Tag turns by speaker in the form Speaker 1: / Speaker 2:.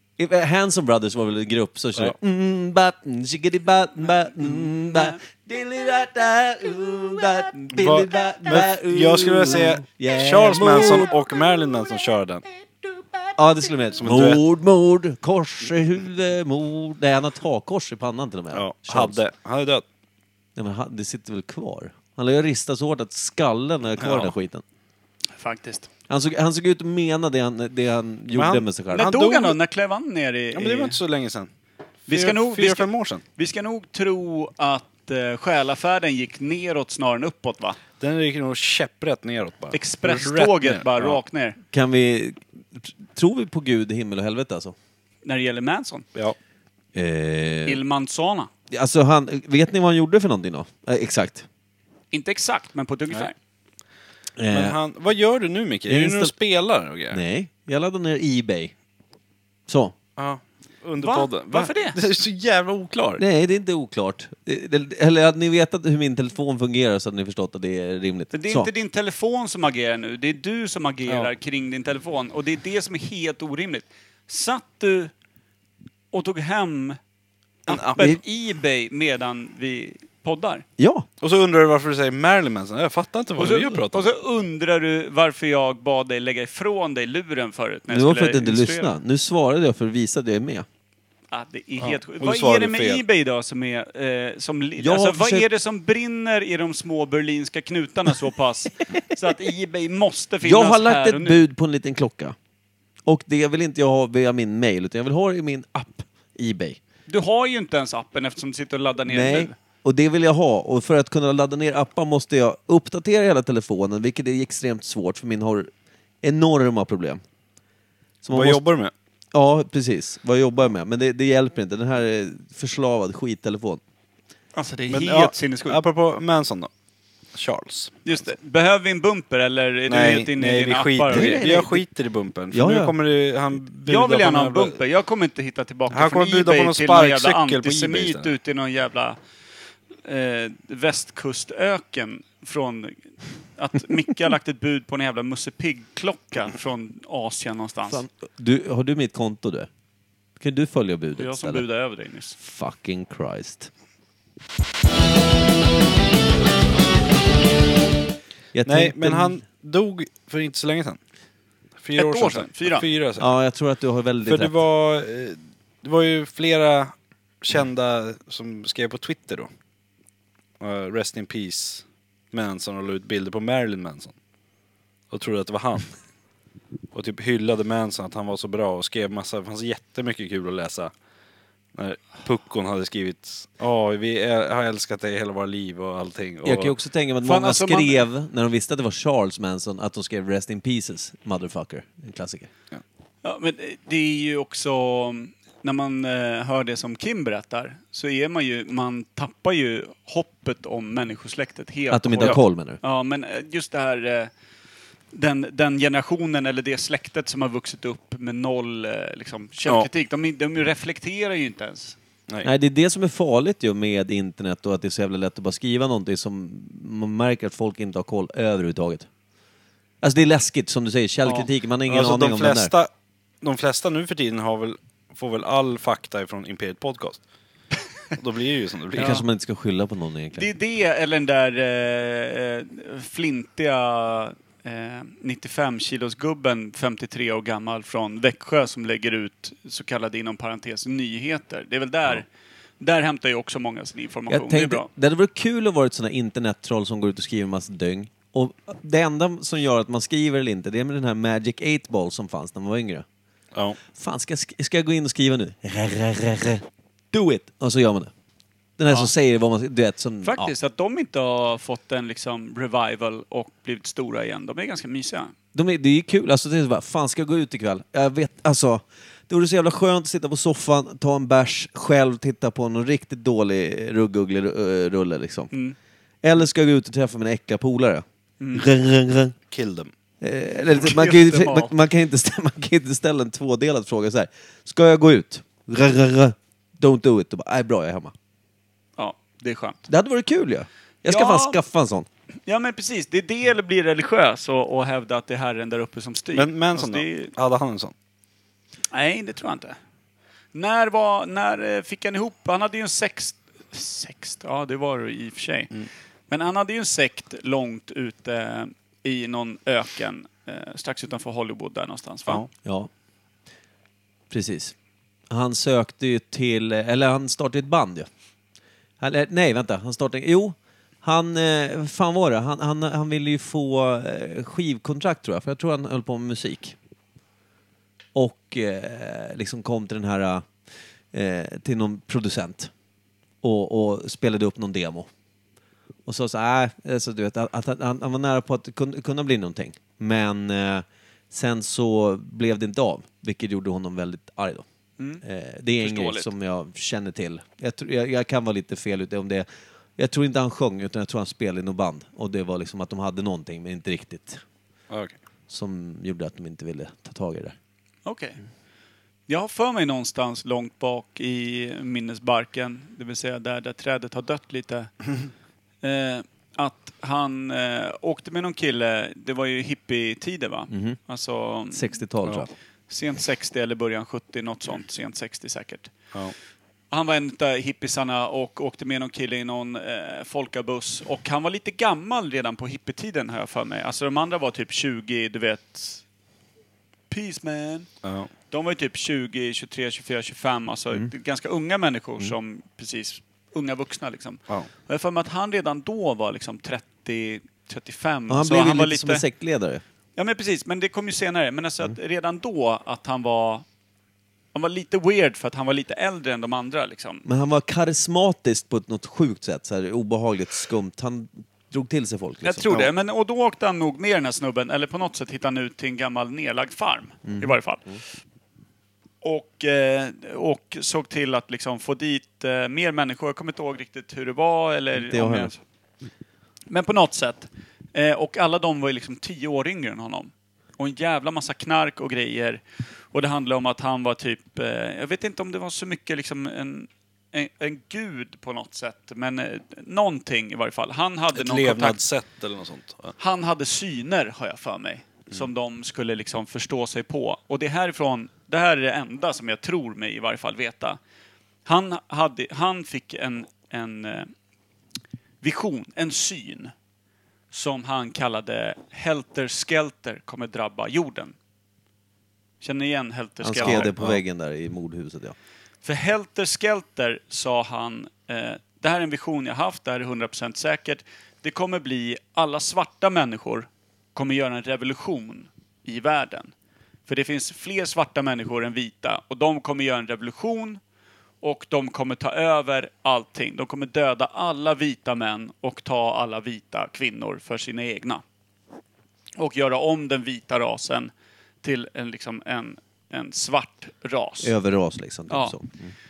Speaker 1: If- eh, Hanson Brothers var väl en grupp som körde...
Speaker 2: Mm. Ja.
Speaker 1: Mm, ba, mm, shigidi ba, mm, ba, mm, ba. Dilly da da, ooh, ba, billy
Speaker 2: Va-
Speaker 1: ba, ba,
Speaker 2: Men jag skulle vilja se
Speaker 1: ooh. Yeah,
Speaker 2: Charles
Speaker 1: mord.
Speaker 2: Manson och Marilyn Manson köra den.
Speaker 1: Ja, det skulle med.
Speaker 2: Som en duett.
Speaker 1: Mord, mord, kors i huvudet, mord. Nej, han har takkors i pannan till och med.
Speaker 2: Ja,
Speaker 1: Charles.
Speaker 2: hade. Han är död.
Speaker 1: Nej, men han- det sitter väl kvar? Han lär ju rista så hårt att skallen är kvar i
Speaker 2: Ja.
Speaker 1: den här skiten.
Speaker 3: Faktiskt.
Speaker 1: Han såg, han såg ut att mena det han, det han gjorde
Speaker 2: han-
Speaker 1: med sig själv.
Speaker 3: När
Speaker 2: Han
Speaker 3: dog
Speaker 2: dog-
Speaker 3: han då? När klev han ner i...
Speaker 2: Ja, men det var inte så länge sedan.
Speaker 3: Vi ska
Speaker 2: Fyra-
Speaker 3: nog- vi
Speaker 2: Fyra,
Speaker 3: ska-
Speaker 2: fem år sedan.
Speaker 3: Vi ska nog tro att eh, själafärden gick neråt snarare än uppåt va?
Speaker 2: Den gick nog käpprätt neråt bara. Rätt
Speaker 3: Expresståget
Speaker 2: ner.
Speaker 3: bara
Speaker 2: Ja.
Speaker 3: rakt ner.
Speaker 1: Kan vi... tr- Tror vi på Gud, himmel och helvete alltså?
Speaker 3: När det gäller Manson.
Speaker 2: Ja.
Speaker 1: Eh,
Speaker 3: Il Manzana.
Speaker 1: alltså han, vet ni vad han gjorde för någonting då? Eh, exakt.
Speaker 3: Inte exakt, men på ett ungefär.
Speaker 1: Eh,
Speaker 2: Men han, vad gör du nu Micke? Är
Speaker 1: Jag
Speaker 2: du nu och
Speaker 1: insta-
Speaker 2: spelar och grejer?
Speaker 1: Nej, jag laddade ner Ebay. Så.
Speaker 2: Ja. Under
Speaker 3: Va?
Speaker 2: podden.
Speaker 3: Varför det?
Speaker 2: Det är så jävla oklart.
Speaker 1: Nej, det är inte oklart. Det- det- Eller hade ni vetat hur min telefon fungerar så hade ni förstått att det är rimligt.
Speaker 3: För det är
Speaker 1: så.
Speaker 3: inte din telefon som agerar nu, det är du som agerar
Speaker 2: Ja.
Speaker 3: kring din telefon. Och det är det som är helt orimligt. Satt du och tog hem appen Ebay medan vi poddar?
Speaker 1: Ja,
Speaker 2: Och så undrar du varför du säger Marilyn Manson. Jag fattar inte
Speaker 3: Och
Speaker 2: vad vi har
Speaker 3: så, och
Speaker 2: pratat
Speaker 3: så
Speaker 2: om.
Speaker 3: undrar du varför jag bad dig lägga ifrån dig luren förut. När
Speaker 1: det
Speaker 3: jag
Speaker 1: var för
Speaker 3: skulle
Speaker 1: att inte
Speaker 3: illustrera.
Speaker 1: lyssna. Nu svarade jag för att visa att jag är med.
Speaker 3: Ah, det är helt
Speaker 2: och
Speaker 3: sjukt.
Speaker 2: då
Speaker 3: Vad är
Speaker 2: svarade
Speaker 3: det
Speaker 2: du
Speaker 3: med
Speaker 2: fel.
Speaker 3: Ebay då som är... Eh, som, li-
Speaker 1: Jag
Speaker 3: alltså,
Speaker 1: har
Speaker 3: Vad
Speaker 1: försökt-
Speaker 3: är det som brinner i de små berlinska knutarna så pass? så att Ebay måste finnas
Speaker 1: Jag har
Speaker 3: här
Speaker 1: lagt
Speaker 3: och
Speaker 1: ett
Speaker 3: nu.
Speaker 1: bud på en liten klocka. Och det vill inte jag ha via min mail, utan jag vill ha det i min app, Ebay.
Speaker 3: Du har ju inte ens appen eftersom du sitter och laddar ner
Speaker 1: Nej,
Speaker 3: nu.
Speaker 1: och det vill jag ha. Och för att kunna ladda ner appar måste jag uppdatera hela telefonen, vilket är extremt svårt för min har enorma problem. Så man
Speaker 2: Vad
Speaker 1: måste-
Speaker 2: jobbar du med?
Speaker 1: Ja, precis. Vad jobbar jag med? Men det, det hjälper inte. Den här är förslavad skittelefon.
Speaker 3: Alltså det är
Speaker 2: Men,
Speaker 3: helt
Speaker 2: ja,
Speaker 3: sinnessjukt.
Speaker 2: Apropå Manson då. Charles.
Speaker 3: Just det. Behöver vi en bumper eller är du helt inne i
Speaker 2: nej, vi
Speaker 3: dina appar?
Speaker 2: skiter,
Speaker 3: och
Speaker 2: i-
Speaker 1: Nej,
Speaker 3: grejer?
Speaker 1: nej,
Speaker 2: jag
Speaker 1: det-
Speaker 2: skiter i bumpen. För
Speaker 1: Ja,
Speaker 2: nu
Speaker 1: ja.
Speaker 2: kommer det, han bjuda
Speaker 3: Jag vill
Speaker 2: på
Speaker 3: gärna ha
Speaker 2: någon
Speaker 3: en
Speaker 2: jävla-
Speaker 3: bumper. Jag kommer inte hitta tillbaka
Speaker 2: Han kommer
Speaker 3: från
Speaker 2: bjuda på
Speaker 3: Ebay
Speaker 2: någon
Speaker 3: till någon jävla
Speaker 2: sparkcykel på Ebay
Speaker 3: antisemit
Speaker 2: istället.
Speaker 3: ute i någon jävla eh, västkustöken. Från att Micke har lagt ett bud på en jävla Musse Pigg-klocka från Asien någonstans.
Speaker 2: Alltså.
Speaker 1: Fan, du, har du mitt konto du? Kan du följa
Speaker 3: jag
Speaker 1: budet
Speaker 3: som
Speaker 1: istället?
Speaker 3: budade över dig nyss.
Speaker 1: Fucking Christ. Jag
Speaker 2: Nej,
Speaker 1: tänkte-
Speaker 2: men han dog för inte så länge sedan. Fyra
Speaker 3: Ett år sedan. Fyra.
Speaker 2: Fyra år sedan.
Speaker 1: Ja, jag tror att du har väldigt
Speaker 2: För det
Speaker 1: rätt.
Speaker 2: var, eh, det var ju flera kända som skrev på Twitter då. Eh, Rest in peace Manson och la ut bilder på Marilyn Manson. Och trodde att det var han. Och typ hyllade Manson att han var så bra och skrev massa, det fanns jättemycket kul att läsa. När Puckon hade skrivit Ja, vi äl- har älskat dig hela våra liv och allting. Och
Speaker 1: Jag kan ju också tänka mig att
Speaker 3: Fan,
Speaker 1: många
Speaker 3: alltså, man-
Speaker 1: skrev, när de visste att det var Charles Manson, att de skrev Rest in Pieces, motherfucker. En klassiker.
Speaker 3: Ja, men det är ju också... När man eh, hör det som Kim berättar så är man ju... Man tappar ju hoppet om människosläktet helt
Speaker 1: Att de inte
Speaker 3: och
Speaker 1: har
Speaker 3: hållet.
Speaker 1: koll menar du?
Speaker 3: Ja, men eh, just det här... eh, Den, den generationen eller det släktet som har vuxit upp med noll eh, liksom, källkritik, de, de reflekterar ju inte ens.
Speaker 2: nej.
Speaker 1: Nej, det är det som är farligt ju med internet och att det är så jävla lätt att bara skriva någonting som man märker att folk inte har koll överhuvudtaget. Alltså det är läskigt, som du säger, källkritik, man har ingen
Speaker 2: alltså,
Speaker 1: aning
Speaker 2: de,
Speaker 1: om den där.
Speaker 2: flesta, de flesta nu för tiden har väl, får väl all fakta ifrån Imperiet Podcast. Och då blir det ju som det
Speaker 1: Det
Speaker 2: blir.
Speaker 1: kanske man inte ska skylla på någon
Speaker 3: Det är
Speaker 1: egentligen.
Speaker 3: det eller den där eh, eh, flintiga eh, 95 kilos gubben 53 år gammal från Växjö som lägger ut så kallade inom parentes nyheter. Det är väl där. Där hämtar ju också många sin information.
Speaker 1: Jag
Speaker 3: det är
Speaker 1: tänkte,
Speaker 3: bra.
Speaker 1: det hade varit kul att vara ett sånt här internettroll som går ut och skriver en massa döng. Och det enda som gör att man skriver eller inte, det är med den här Magic 8-ball som fanns när man var yngre.
Speaker 2: Ja.
Speaker 1: Fan, ska jag, sk- ska jag gå in och skriva nu? Rrrrrrr. Do it! Och så gör man det. Den här som säger vad man ska... Du vet, som...
Speaker 3: Faktiskt, att de inte har fått en liksom revival och blivit stora igen. De är ganska mysiga.
Speaker 1: De är, det är ju kul. Alltså, det är så bara, fan ska jag gå ut ikväll? Jag vet, alltså, det vore så jävla skönt att sitta på soffan, ta en bärs, själv titta på någon riktigt dålig rugguglerulle liksom.
Speaker 3: Mm.
Speaker 1: Eller ska jag gå ut och träffa mina äckliga polare? Rrrr, rrrr.
Speaker 2: Kill them.
Speaker 1: Eh, Eller, lite- man, kan ju,
Speaker 3: Jättebra.
Speaker 1: man, man, kan inte ställa, man kan inte ställa en tvådelad fråga så här. Ska jag gå ut? Rrrr, Don't do it. Och bara, Nej, bra, jag är hemma.
Speaker 3: Ja, det är skönt.
Speaker 1: Det hade varit kul ju. Jag ska
Speaker 3: Ja.
Speaker 1: fan skaffa en sån.
Speaker 3: Ja men precis, det är det eller bli religiös och, och hävda att det är Herren där uppe som styr.
Speaker 2: Men
Speaker 3: Alltså,
Speaker 2: Manson då?
Speaker 3: det är-
Speaker 2: Hade han en sån?
Speaker 3: Nej, det tror jag inte. När, var, när eh, fick han ihop... Han hade ju en sext... Sext? Ja, det var det i och för sig. Men han hade ju en sekt långt ute i någon öken eh, strax utanför Hollywood där någonstans, va?
Speaker 2: Ja.
Speaker 1: Ja. Precis. Han sökte ju till, eller han startade ett band ju. Han- eh, nej, vänta. Han startade, jo. Han, eh, vad fan var det? Han, han, han ville ju få eh, skivkontrakt tror jag, för jag tror han höll på med musik. Och eh, liksom kom till den här, eh, till någon producent. Och, och spelade upp någon demo. Och så så här, äh, alltså, du vet, att, att, han, han var nära på att kunna, kunna bli någonting. Men eh, sen så blev det inte av, vilket gjorde honom väldigt arg då. Eh, det är en grej
Speaker 3: Förståeligt.
Speaker 1: som jag känner till. Jag, tror, jag, jag kan vara lite fel ute om det. Jag tror inte han sjöng, utan jag tror han spelade i något band. Och det var liksom att de hade någonting, men inte riktigt.
Speaker 2: Ja, okej.
Speaker 1: Som gjorde att de inte ville ta tag i det.
Speaker 3: Okej. Jag har för mig någonstans långt bak i minnesbarken, det vill säga där, där trädet har dött lite, eh, att han eh, åkte med någon kille, det var ju hippietider va? Alltså,
Speaker 1: 60-tal tror
Speaker 2: Ja.
Speaker 1: jag.
Speaker 3: Sent 60 eller början 70, något sånt. Sent 60 säkert.
Speaker 2: Ja.
Speaker 3: Han var en utav hippisarna och åkte med någon kille i någon eh, folkabuss. Och han var lite gammal redan på hippietiden har jag för mig. Alltså de andra var typ 20, du vet... Peace man.
Speaker 2: Ja. Mm.
Speaker 3: De var ju typ 20, 23, 24, 25. Alltså ganska unga människor som precis... Unga vuxna liksom.
Speaker 2: Ja.
Speaker 3: Och jag har för mig att han redan då var liksom 30, 35.
Speaker 1: Och han
Speaker 3: Så
Speaker 1: blev ju
Speaker 3: var
Speaker 1: lite, som en sektledare.
Speaker 3: Ja men precis, men det kom ju senare. Men alltså att redan då att han var... Han var lite weird för att han var lite äldre än de andra liksom.
Speaker 1: Men han var karismatisk på ett något sjukt sätt, så här, obehagligt skumt. Han drog till sig folk. Liksom.
Speaker 3: Jag tror det. Men, och då åkte han nog med den här snubben, eller på något sätt hittade han ut till en gammal nedlagd farm.
Speaker 1: Mm.
Speaker 3: I varje fall. Och, eh, och såg till att liksom få dit eh, mer människor. Jag kommer inte ihåg riktigt hur det var eller...
Speaker 1: Inte jag
Speaker 3: om
Speaker 1: heller.
Speaker 3: Men på något sätt. Eh, och alla de var ju liksom tio år yngre än honom. Och en jävla massa knark och grejer. Och det handlade om att han var typ, eh, jag vet inte om det var så mycket liksom en, en, en gud på något sätt. Men eh, någonting i varje fall. Han hade
Speaker 2: Ett
Speaker 3: någon kontakt
Speaker 2: levnadssätt eller något sånt. Ja.
Speaker 3: han hade syner, har jag för mig,
Speaker 1: Mm.
Speaker 3: som de skulle liksom förstå sig på. Och det härifrån, det här är det enda som jag tror mig i varje fall veta. Han, hade, han fick en, en eh, vision, en syn som han kallade Helter Skelter kommer drabba jorden. Känner ni igen Helter
Speaker 1: Han
Speaker 3: Skelter?
Speaker 1: skrev det på
Speaker 3: Ja.
Speaker 1: väggen där i mordhuset, ja.
Speaker 3: För Helter Skelter sa han, eh, det här är en vision jag haft, det här är 100% säkert. Det kommer bli, alla svarta människor kommer göra en revolution i världen. För det finns fler svarta människor än vita och de kommer göra en revolution och de kommer ta över allting. De kommer döda alla vita män och ta alla vita kvinnor för sina egna och göra om den vita rasen till en, liksom en, en svart ras.
Speaker 1: Överras liksom. Typ
Speaker 3: Ja.
Speaker 1: så.